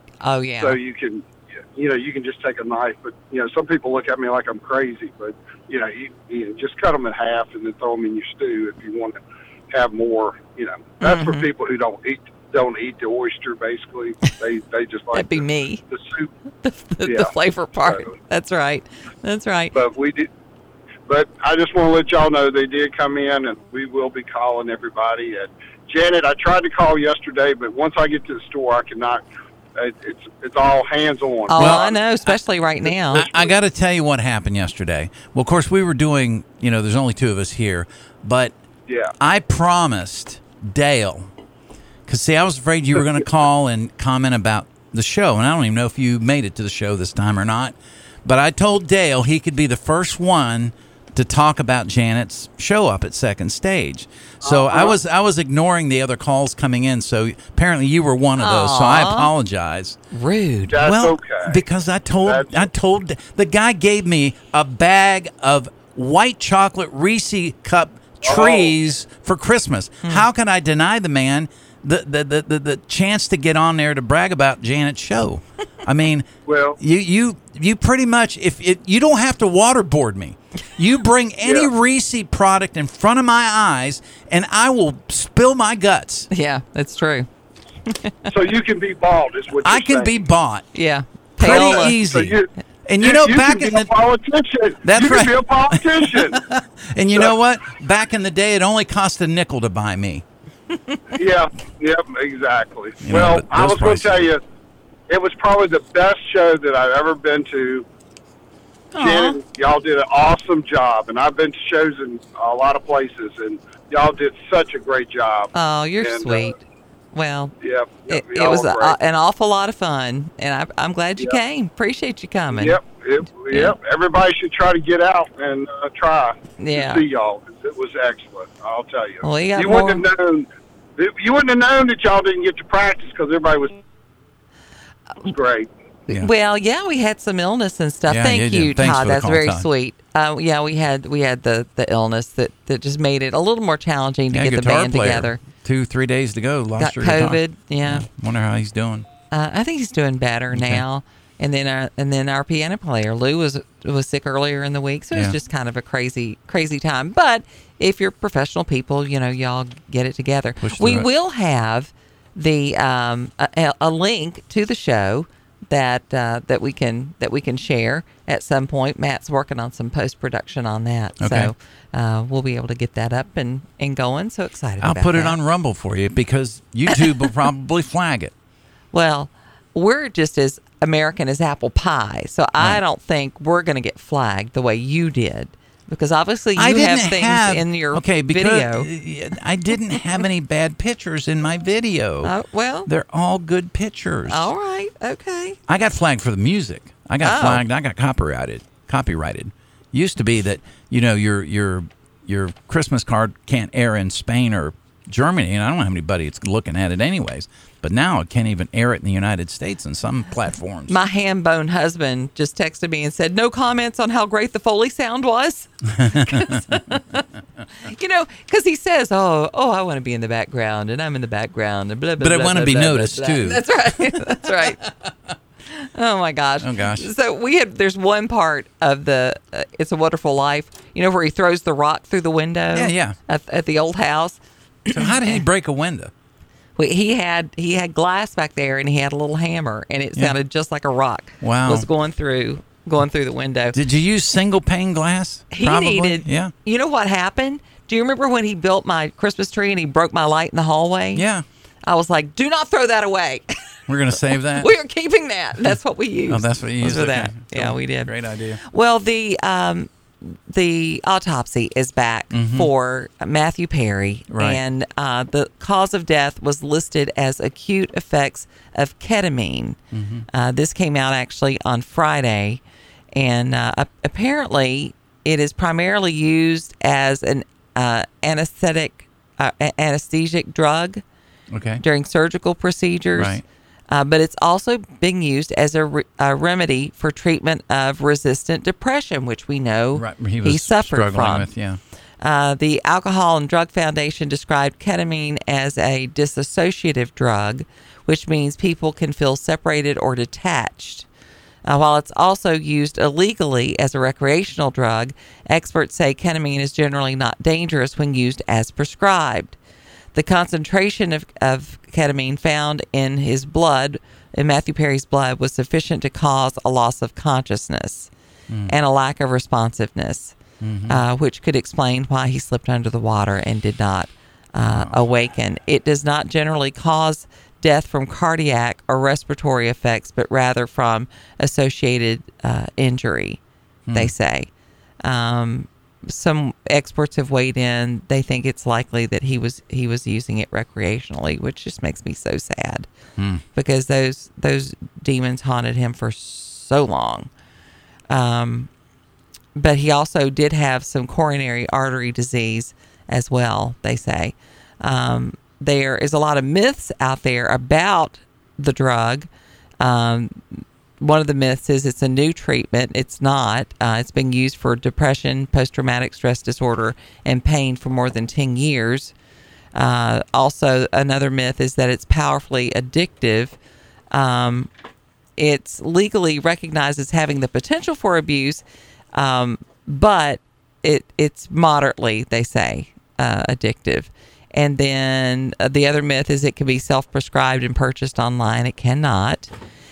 Oh yeah. So you can, you know, you can just take a knife. But you know, some people look at me like I'm crazy. But you know, you, you know, just cut them in half and then throw them in your stew if you want to have more. You know, that's Mm-hmm. for people who don't eat don't eat the oyster. Basically, they they just like That'd be me. the soup. The, Yeah. the flavor part. That's right. That's right. But we did. But I just want to let y'all know they did come in, and we will be calling everybody. And Janet, I tried to call yesterday, but once I get to the store, I cannot. It, it's it's all hands on. Oh, I know, especially right now. I, I got to tell you what happened yesterday. Well, of course, we were doing, you know, there's only two of us here, but yeah. I promised Dale, because see, I was afraid you were going to call and comment about the show, and I don't even know if you made it to the show this time or not, but I told Dale he could be the first one to talk about Janet's show up at second stage. So I was I was ignoring the other calls coming in, so apparently you were one of those. So I Aw. apologize. Rude. That's well, okay. because I told I told the guy gave me a bag of white chocolate Reese cup trees for Christmas. How can I deny the man the the, the, the the chance to get on there to brag about Janet's show? I mean, well, you you you pretty much if it, you don't have to waterboard me. You bring any Reese product in front of my eyes, and I will spill my guts. Yeah, that's true. so you can be bald, is what I you're can be saying. bought. Yeah. Pretty Payola. easy. So you- and you know, you back can in the be a politician. That's you right. Can be a politician. And you know what? Back in the day, it only cost a nickel to buy me. yeah, yeah, exactly. You know, well, but I those was going prices- to tell you, it was probably the best show that I've ever been to. Janet, y'all did an awesome job, and I've been to shows in a lot of places, and y'all did such a great job. Oh, you're And, uh, sweet. Well, yeah, it, y'all it was were a, great. an awful lot of fun, and I, I'm glad you came. Appreciate you coming. Yep, yep, yep. Everybody should try to get out and uh, try Yeah. to see y'all. 'cause It was excellent. I'll tell you. Well, you got wouldn't have known. You wouldn't have known that y'all didn't get to practice because everybody was. It Uh, was great. Well, yeah, we had some illness and stuff. Yeah, Thank you did. you, Thanks Todd. for the That's call, very Todd. sweet. Uh, yeah, we had we had the, the illness that, that just made it a little more challenging to Yeah, get the guitar band player. together. Two, three days to go. Lost Got your guitar. COVID, yeah. Wonder how he's doing. Uh, I think he's doing better now. And then our and then our piano player Lou was was sick earlier in the week, so it Yeah. was just kind of a crazy crazy time. But if you're professional people, you know y'all get it together. Push we through it. will have the um, a, a link to the show that uh, that we can that we can share at some point. Matt's working on some post production on that, Okay. so uh, we'll be able to get that up and and going. So excited! I'll about put it that. on Rumble for you because YouTube will probably flag it. Well, we're just as American as apple pie, so I don't think we're going to get flagged the way you did because obviously you I didn't have things in your okay because video. I didn't have any bad pictures in my video. Oh, well. they're all good pictures. All right, okay. I got flagged for the music. I got Oh. flagged. I got copyrighted. Copyrighted. Used to be that you know your your your Christmas card can't air in Spain or Germany, and I don't have anybody that's looking at it anyways. But now it can't even air it in the United States in some platforms. My ham bone husband just texted me and said, "No comments on how great the Foley sound was." 'Cause- you know, because he says, "Oh, oh, I want to be in the background, and I'm in the background, and blah blah." But I blah, wanna blah, be blah, blah, noticed, blah." too. That's right. That's right. oh my gosh. Oh, gosh. So we had there's one part of the uh, "It's a Wonderful Life," you know, where he throws the rock through the window. Yeah, yeah. At, at the old house. So how did he break a window? Well, he had he had glass back there, and he had a little hammer, and it Yeah. sounded just like a rock. Wow. was going through going through the window. Did you use single pane glass? He Probably. needed. Yeah. You know what happened? Do you remember when he built my Christmas tree and he broke my light in the hallway? Yeah. I was like, "Do not throw that away. We're gonna save that. we are keeping that. That's what we use." oh, that's what you used was for okay. that. Yeah, Cool. we did. Great idea. Well, the um, the autopsy is back Mhm. for Matthew Perry, Right. and uh, the cause of death was listed as acute effects of ketamine. Mhm. Uh, this came out actually on Friday, and uh, ap- apparently it is primarily used as an uh, anesthetic, uh, a- anesthetic drug Okay. during surgical procedures. Right. Uh, but it's also being used as a, re- a remedy for treatment of resistant depression, which we know Right, he was suffered struggling from. with, yeah. Uh, the Alcohol and Drug Foundation described ketamine as a dissociative drug, which means people can feel separated or detached. Uh, while it's also used illegally as a recreational drug, experts say ketamine is generally not dangerous when used as prescribed. The concentration of, of ketamine found in his blood, in Matthew Perry's blood, was sufficient to cause a loss of consciousness Mm. and a lack of responsiveness, Mhm. uh, which could explain why he slipped under the water and did not uh, awaken. It does not generally cause death from cardiac or respiratory effects, but rather from associated uh, injury, they Hmm. say. Um, some experts have weighed in. They think it's likely that he was he was using it recreationally, which just makes me so sad Hmm. because those those demons haunted him for so long. Um, but he also did have some coronary artery disease as well. They say um, there is a lot of myths out there about the drug. Um, one of the myths is it's a new treatment. It's not. Uh, it's been used for depression, post traumatic stress disorder, and pain for more than 10 years. Uh, also, another myth is that it's powerfully addictive. Um, it's legally recognized as having the potential for abuse, um, but it it's moderately, they say, uh, addictive. And then uh, the other myth is it can be self-prescribed and purchased online. It cannot,